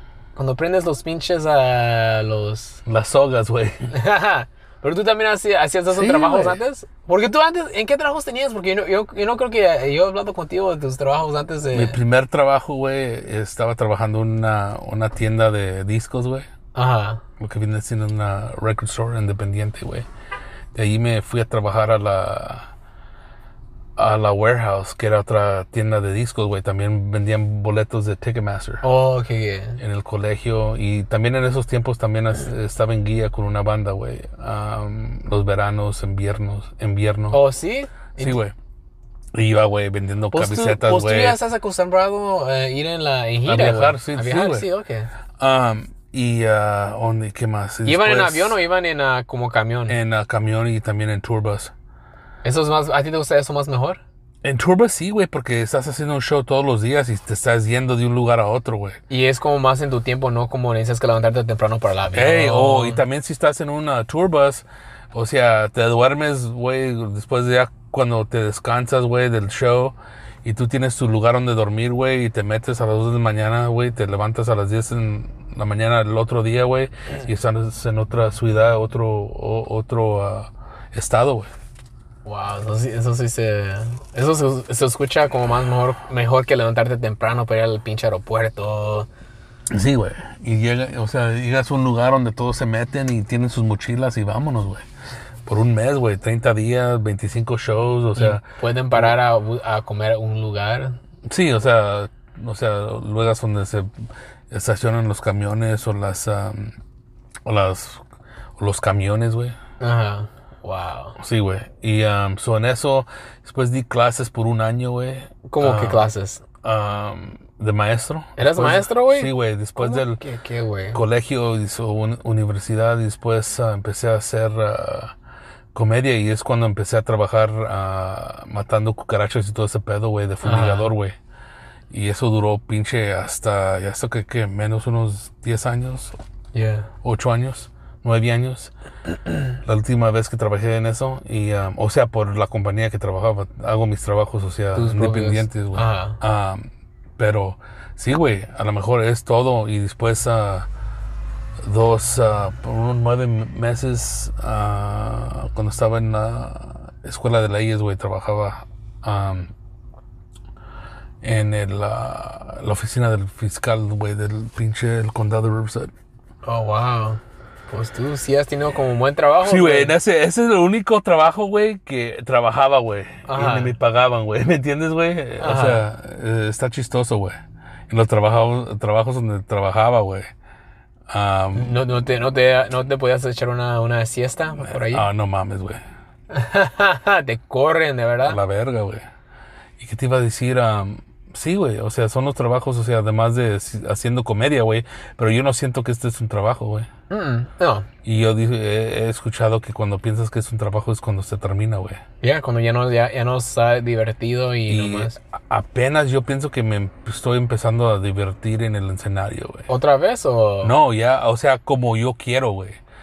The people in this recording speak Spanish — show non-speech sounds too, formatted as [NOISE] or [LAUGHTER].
cuando aprendes los pinches a los [LAUGHS] Las sogas, güey. Pero tú también hacías, hacías esos Sí, trabajos güey. antes? Porque tú antes, ¿en qué trabajos tenías? Porque yo no, yo, yo no creo que yo he hablado contigo de tus trabajos antes Mi de primer trabajo, güey, estaba trabajando en una, una tienda de discos, güey. Ajá. Lo que viene siendo una record store independiente, güey. De ahí me fui a trabajar a la a la warehouse, que era otra tienda de discos, güey. También vendían boletos de Ticketmaster Oh, qué bien. en el colegio y también en esos tiempos también es- estaba en guía con una banda, güey. Am, los veranos, inviernos, invierno. Oh, sí. Sí, güey. Iba, güey, vendiendo Pues tú- camisetas, pues tú güey. ya estás acostumbrado a ir en la en gira, güey. viajar, sí, a sí, viajar, güey. sí, ok. Um, y, ah, ¿dónde? ¿Qué más? Y ¿Iban en después avión o iban en ah, como camión? En ah, camión y también en turbas. ¿Eso es más, ¿A ti te gusta eso más mejor? En turbas sí, güey, porque estás haciendo un show todos los días y te estás yendo de un lugar a otro, güey. Y es como más en tu tiempo, no como necesitas que levantarte temprano para la avión. Ey, oh, y también si estás en una turbas, o sea, te duermes, güey, después de ya cuando te descansas, güey, del show y tú tienes tu lugar donde dormir, güey, y te metes a las 2 de la mañana, güey, te levantas a las 10 en la mañana del otro día, güey, y estás en otra ciudad, otro, o- otro ah, estado, güey. Wow, eso sí, eso sí se... Eso se, se escucha como más mejor, mejor que levantarte temprano para ir al pinche aeropuerto. Sí, güey. Y llega, o sea, llegas a un lugar donde todos se meten y tienen sus mochilas y vámonos, güey. Por un mes, güey, 30 días, 25 shows, o sea, Pueden parar a, bu- a comer a un lugar. sí, o sea, o sea, lugares donde se estacionan los camiones o las am, o las o los camiones, güey. Ajá. Wow. Sí, güey. Y am, so en eso después di clases por un año, güey. ¿Cómo Ah. que clases? am, de maestro. ¿Eras Después- maestro, güey? Sí, güey, después del ¿Qué, qué, güey? colegio, hizo un- universidad y después ah, empecé a hacer ah, comedia y es cuando empecé a trabajar ah, matando cucarachas y todo ese pedo, güey, de fumigador, güey. Y eso duró pinche hasta, ya hasta que, que menos unos 10 años, Yeah. 8 años, 9 años. La última vez que trabajé en eso y, ah, o sea, por la compañía que trabajaba, hago mis trabajos, o sea, Tus propios- Ah, independientes, güey. Ajá. Ah, pero sí, güey, a lo mejor es todo y después ah, dos, ah, por unos nueve meses, ah, cuando estaba en la escuela de leyes, güey, trabajaba am, en el, ah, la oficina del fiscal, güey, del pinche el condado de Riverside. Oh, wow. Pues tú sí has tenido como un buen trabajo. Sí, güey, en ese, ese es el único trabajo, güey, que trabajaba, güey. Ajá. Y ni me pagaban, güey. [LAUGHS] ¿Me entiendes, güey? O Ajá. sea, eh, está chistoso, güey. En los trabajos, trabajos donde trabajaba, güey. Um, ¿No, no, te, no, te, ¿No te podías echar una, una siesta por ahí? Ah, no mames, güey. [LAUGHS] te corren, de A verdad. la verga, güey. ¿Y qué te iba a decir? Am, Sí, güey, o sea, son los trabajos, o sea, además de si- haciendo comedia, güey, pero yo no siento que este es un trabajo, güey. Mm, no, Y yo dije- he, he escuchado que cuando piensas que es un trabajo es cuando se termina, güey. ya cuando ya no, ya, ya no está divertido y, Y nomás. a- apenas yo pienso que me em- estoy empezando a divertir en el escenario, güey. ¿Otra vez o...? No, ya, o sea, como yo quiero, güey.